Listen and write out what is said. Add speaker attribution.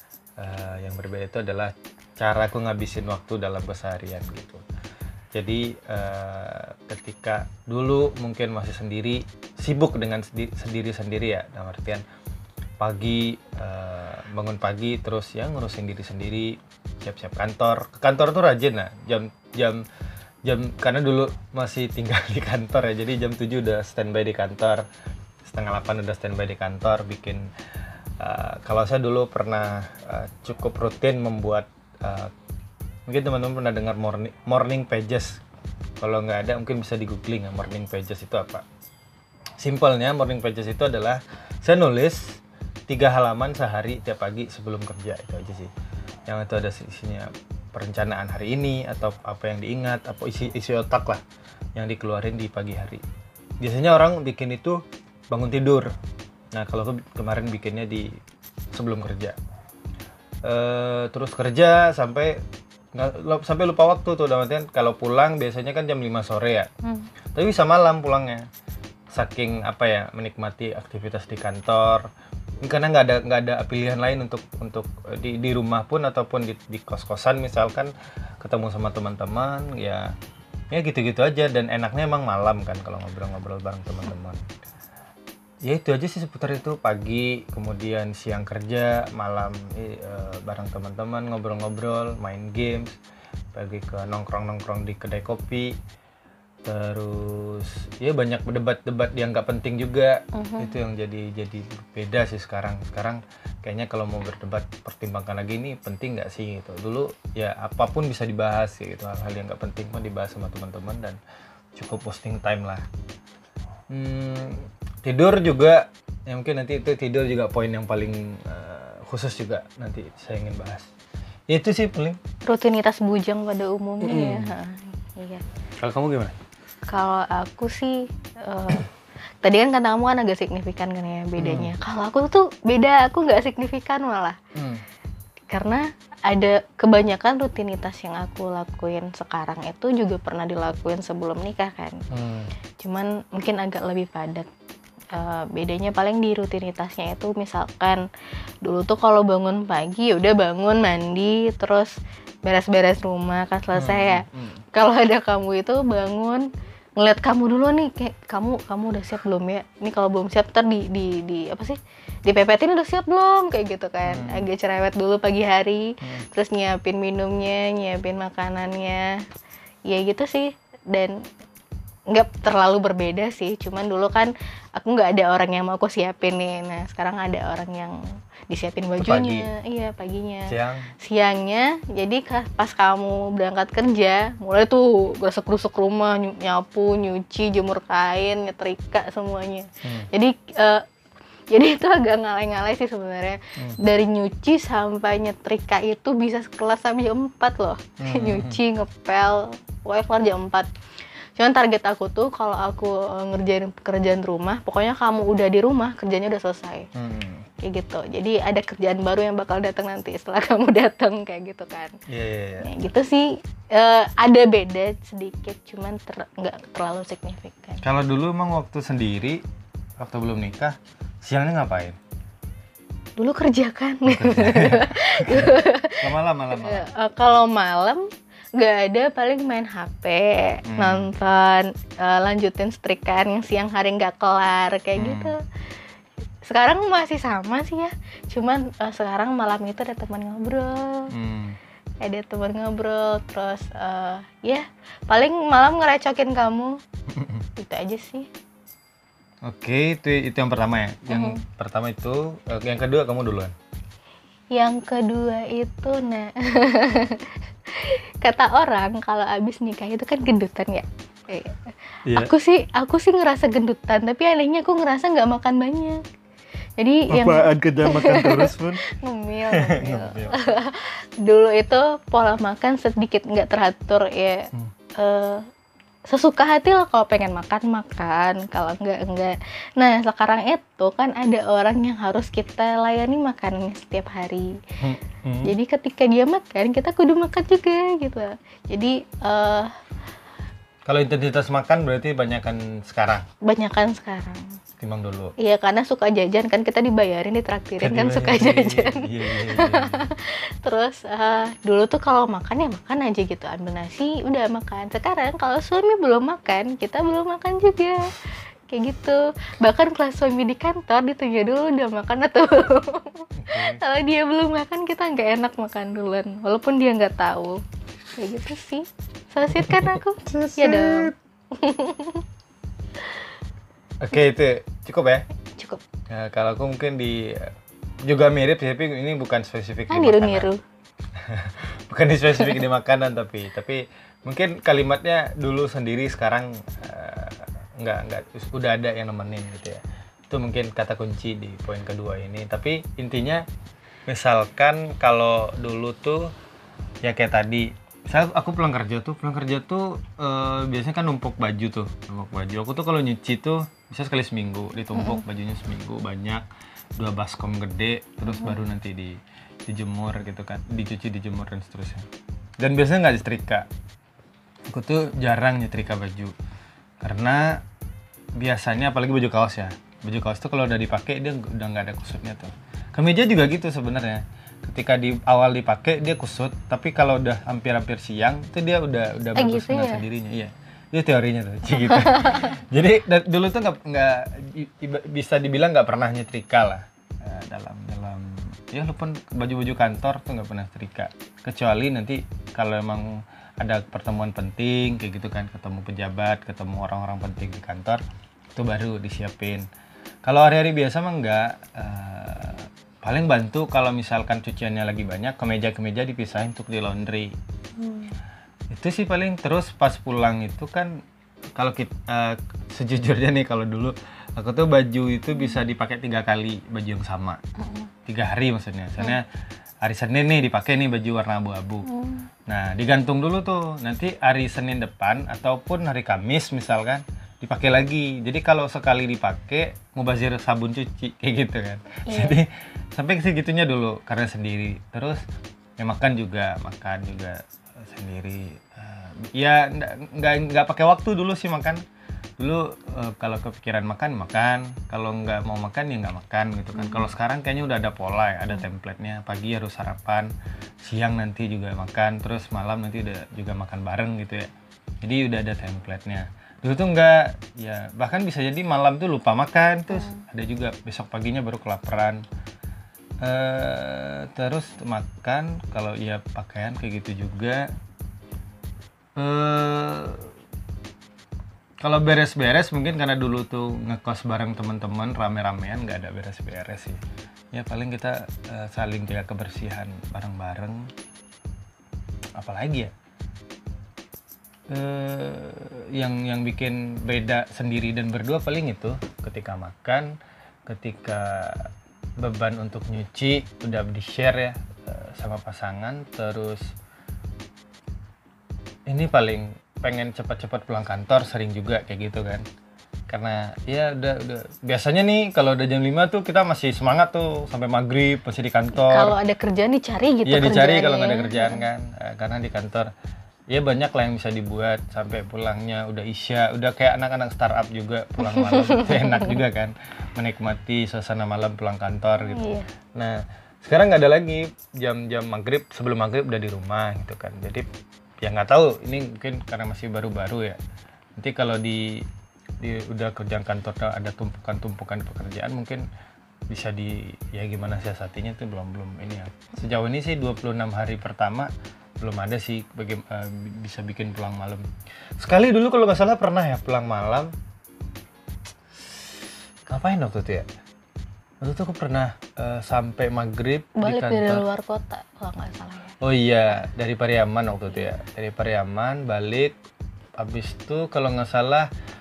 Speaker 1: Eh, yang berbeda itu adalah cara aku ngabisin waktu dalam keseharian gitu jadi eh, ketika dulu mungkin masih sendiri sibuk dengan sendiri sendiri ya dalam artian pagi eh, bangun pagi terus ya ngurusin diri sendiri siap-siap kantor. Ke kantor tuh rajin lah jam jam jam karena dulu masih tinggal di kantor ya jadi jam 7 udah standby di kantor setengah 8 udah standby di kantor bikin eh, kalau saya dulu pernah eh, cukup rutin membuat eh, mungkin teman-teman pernah dengar morning morning pages. Kalau nggak ada mungkin bisa di googling ya morning pages itu apa. Simpelnya morning pages itu adalah saya nulis tiga halaman sehari tiap pagi sebelum kerja itu aja sih. Yang itu ada isinya perencanaan hari ini atau apa yang diingat apa isi isi otak lah yang dikeluarin di pagi hari. Biasanya orang bikin itu bangun tidur. Nah kalau kemarin bikinnya di sebelum kerja. Eh, terus kerja sampai nggak sampai lupa waktu tuh dalam artian kalau pulang biasanya kan jam 5 sore ya.
Speaker 2: Hmm.
Speaker 1: tapi bisa malam pulangnya. Saking apa ya menikmati aktivitas di kantor. Karena nggak ada nggak ada pilihan lain untuk untuk eh, di di rumah pun ataupun di, di kos kosan misalkan ketemu sama teman-teman ya ya gitu-gitu aja. Dan enaknya emang malam kan kalau ngobrol-ngobrol bareng teman-teman ya itu aja sih seputar itu. Pagi kemudian siang kerja malam eh, bareng teman-teman ngobrol-ngobrol main games pergi ke nongkrong-nongkrong di kedai kopi. Terus ya banyak debat-debat yang nggak penting juga.
Speaker 2: Mhm.
Speaker 1: itu yang jadi jadi beda sih sekarang. Sekarang kayaknya kalau mau berdebat pertimbangkan lagi ini penting nggak sih gitu. Dulu ya apa pun bisa dibahas gitu. Hal-hal yang nggak penting pun dibahas sama teman-teman dan cukup posting time lah Hmm, tidur juga ya mungkin nanti itu tidur juga poin yang paling eh, khusus juga nanti saya ingin bahas Ya, itu sih paling
Speaker 2: Rutinitas bujang pada umumnya ya. Ha, Iya.
Speaker 1: kalau kamu gimana
Speaker 2: Kalau aku sih eh, tadi kan kata kamu kan agak signifikan kan ya bedanya. Kalau aku tuh beda, aku nggak signifikan malah.
Speaker 1: Hmm.
Speaker 2: Karena ada kebanyakan rutinitas yang aku lakuin sekarang itu juga pernah dilakuin sebelum nikah kan.
Speaker 1: Hmm.
Speaker 2: Cuman mungkin agak lebih padat. Eh, bedanya paling di rutinitasnya itu misalkan dulu tuh kalau bangun pagi ya udah bangun mandi terus beres-beres rumah kan selesai ya
Speaker 1: Hmm.
Speaker 2: kalau ada kamu itu bangun ngeliat kamu dulu nih kayak kamu kamu udah siap belum ya? Ini kalau belum siap ntar di di di apa sih dipepetin udah siap belum? Kayak gitu kan.
Speaker 1: Hmm.
Speaker 2: agak cerewet dulu pagi hari
Speaker 1: Hmm.
Speaker 2: terus nyiapin minumnya nyiapin makanannya. Ya gitu sih dan nggak terlalu berbeda sih. Cuman dulu kan aku nggak ada orang yang mau aku siapin nih. Nah sekarang ada orang yang disiapin bajunya. iya paginya.
Speaker 1: Siang.
Speaker 2: Siangnya jadi pas kamu berangkat kerja mulai tuh gosok rusuk rumah nyapu nyuci jemur kain nyetrika semuanya.
Speaker 1: Hmm.
Speaker 2: jadi eh, jadi itu agak ngalai-ngalai sih sebenarnya.
Speaker 1: Hmm.
Speaker 2: dari nyuci sampai nyetrika itu bisa kelas sampai jam 4 loh.
Speaker 1: Hmm.
Speaker 2: nyuci ngepel pokoknya kelar jam 4 cuman target aku tuh kalau aku eh, ngerjain pekerjaan rumah pokoknya kamu udah di rumah kerjanya udah selesai.
Speaker 1: Hmm.
Speaker 2: Kayak gitu jadi ada kerjaan baru yang bakal datang nanti setelah kamu datang kayak gitu kan
Speaker 1: Iya, iya, iya.
Speaker 2: ya, gitu sih Eh, ada beda sedikit cuman ter- nggak terlalu signifikan
Speaker 1: Kalau dulu emang waktu sendiri, waktu belum nikah, siangnya ngapain?
Speaker 2: dulu kerja kan
Speaker 1: Lama-lama lama.
Speaker 2: Eh, eh, kalau malam nggak ada paling main HP
Speaker 1: Hmm.
Speaker 2: nonton eh, lanjutin setrikaan yang siang hari nggak kelar kayak
Speaker 1: Hmm.
Speaker 2: gitu sekarang masih sama sih ya cuman eh, sekarang malam itu ada teman ngobrol
Speaker 1: Hmm.
Speaker 2: ada teman ngobrol terus eh, ya paling malam ngerecokin kamu itu aja sih
Speaker 1: Oke, itu itu yang pertama ya. Yang
Speaker 2: Mhm.
Speaker 1: pertama itu, eh, yang kedua kamu duluan.
Speaker 2: yang kedua itu nah kata orang kalau abis nikah itu kan gendutan ya Eh,
Speaker 1: Iya.
Speaker 2: aku sih aku sih ngerasa gendutan tapi anehnya aku ngerasa nggak makan banyak jadi yang
Speaker 1: kerja makan terus pun?
Speaker 2: ngemil, ngemil. dulu itu pola makan sedikit nggak teratur ya
Speaker 1: Hmm.
Speaker 2: eh, sesuka hati lah kalau pengen makan makan kalau enggak enggak nah sekarang itu kan ada orang yang harus kita layani makanannya setiap hari
Speaker 1: Hmm.
Speaker 2: jadi ketika dia makan kita kudu makan juga gitu jadi eh
Speaker 1: Kalau intensitas makan berarti banyakan sekarang,
Speaker 2: banyakan sekarang
Speaker 1: timbang dulu.
Speaker 2: Iya karena suka jajan kan kita dibayarin ditraktirin kan suka jajan.
Speaker 1: Iya, iya, iya.
Speaker 2: Terus eh, dulu tuh kalau makan ya makan aja gitu ambil nasi udah makan. Sekarang kalau suami belum makan kita belum makan juga kayak gitu. Bahkan kalau suami di kantor ditanya dulu udah makan atau belum.
Speaker 1: Oke.
Speaker 2: kalau dia belum makan kita nggak enak makan duluan walaupun dia nggak tahu kayak gitu sih. Sasit kan aku? ya dong.
Speaker 1: Oke, itu cukup ya.
Speaker 2: Cukup.
Speaker 1: Nah, kalau aku mungkin di juga mirip sih, tapi ini bukan spesifik
Speaker 2: Ah
Speaker 1: di makanan.
Speaker 2: niru-niru.
Speaker 1: bukan di spesifik di makanan tapi tapi mungkin kalimatnya dulu sendiri sekarang eh, nggak nggak udah ada yang nemenin gitu ya itu mungkin kata kunci di poin kedua ini tapi intinya misalkan kalau dulu tuh ya kayak tadi saya aku pulang kerja tuh pulang kerja tuh eh, biasanya kan numpuk baju tuh numpuk baju aku tuh kalau nyuci tuh bisa sekali seminggu ditumpuk bajunya seminggu banyak. Dua baskom gede terus baru nanti di dijemur gitu kan. Dicuci dijemur dan seterusnya. Dan biasanya nggak disetrika. Aku tuh jarang nyetrika baju. Karena biasanya apalagi baju kaos ya. Baju kaos tuh kalau udah dipakai dia udah nggak ada kusutnya tuh. Kemeja juga gitu sebenarnya. Ketika di awal dipakai dia kusut. Tapi kalau udah hampir-hampir siang itu dia udah udah
Speaker 2: Eh,
Speaker 1: bagus
Speaker 2: gitu ya?
Speaker 1: sendirinya iya itu teorinya tuh gitu. Jadi dulu tuh nggak nggak bisa dibilang nggak pernah nyetrika lah eh, dalam dalam ya walaupun baju-baju kantor tuh nggak pernah setrika. Kecuali nanti kalau emang ada pertemuan penting kayak gitu kan ketemu pejabat ketemu orang-orang penting di kantor itu baru disiapin. Kalau hari-hari biasa mah enggak eh, paling bantu kalau misalkan cuciannya lagi banyak kemeja-kemeja dipisahin untuk di laundry itu sih paling terus pas pulang itu kan kalau kita eh, sejujurnya nih kalau dulu aku tuh baju itu bisa dipakai tiga kali baju yang sama. Tiga hari maksudnya. Misalnya hari Senin nih dipakai nih baju warna abu-abu. Nah digantung dulu tuh. Nanti hari Senin depan ataupun hari Kamis misalkan dipakai lagi. Jadi kalau sekali dipakai mubazir sabun cuci kayak gitu kan. Jadi sampai segitunya dulu karena sendiri. Terus ya makan juga makan juga sendiri ya nggak nggak pakai waktu dulu sih makan. Dulu eh, kalau kepikiran makan makan. Kalau nggak mau makan ya nggak makan gitu kan. Kalau sekarang kayaknya udah ada pola ya ada template-nya. Pagi harus sarapan siang nanti juga makan terus malam nanti udah juga makan bareng gitu ya. Jadi udah ada template-nya. Dulu tuh nggak ya bahkan bisa jadi malam tuh lupa makan terus ada juga besok paginya baru kelaparan. Eh terus makan kalau iya pakaian kayak gitu juga eh kalau beres-beres mungkin karena dulu tuh ngekos bareng teman-teman rame-ramean nggak ada beres-beres sih. Ya paling kita eh, saling jaga kebersihan bareng-bareng. Apalagi ya? Eh yang yang bikin beda sendiri dan berdua paling itu ketika makan ketika beban untuk nyuci udah di share ya eh, sama pasangan terus ini paling pengen cepat-cepat pulang kantor sering juga kayak gitu kan. Karena ya udah udah. Biasanya nih kalau udah jam 5 tuh kita masih semangat tuh sampai maghrib masih di kantor.
Speaker 2: Kalau ada kerjaan dicari gitu
Speaker 1: Iya dicari kalau nggak ada kerjaan kan, Eh, karena di kantor ya banyak lah yang bisa dibuat. Sampai pulangnya udah isya, udah kayak anak-anak startup juga. Pulang malam itu enak juga kan, menikmati suasana malam pulang kantor gitu.
Speaker 2: Iya.
Speaker 1: Nah sekarang nggak ada lagi jam-jam maghrib sebelum maghrib udah di rumah gitu kan, jadi ya nggak tahu. Ini mungkin karena masih baru-baru ya. Nanti kalau di di udah kerjaan kantor ada tumpukan-tumpukan pekerjaan mungkin bisa di ya gimana siasatinya tuh belum belum ini ya. Sejauh ini sih 26 hari pertama belum ada sih baga- eh, bisa bikin pulang malam. Sekali dulu kalau nggak salah pernah ya pulang malam. Ngapain waktu itu ya waktu itu aku pernah eh, sampai maghrib
Speaker 2: Balik
Speaker 1: di
Speaker 2: dari
Speaker 1: kantor
Speaker 2: luar kota kalau nggak salah ya.
Speaker 1: Oh iya, dari Pariaman waktu itu ya. Dari Pariaman balik habis itu kalau nggak salah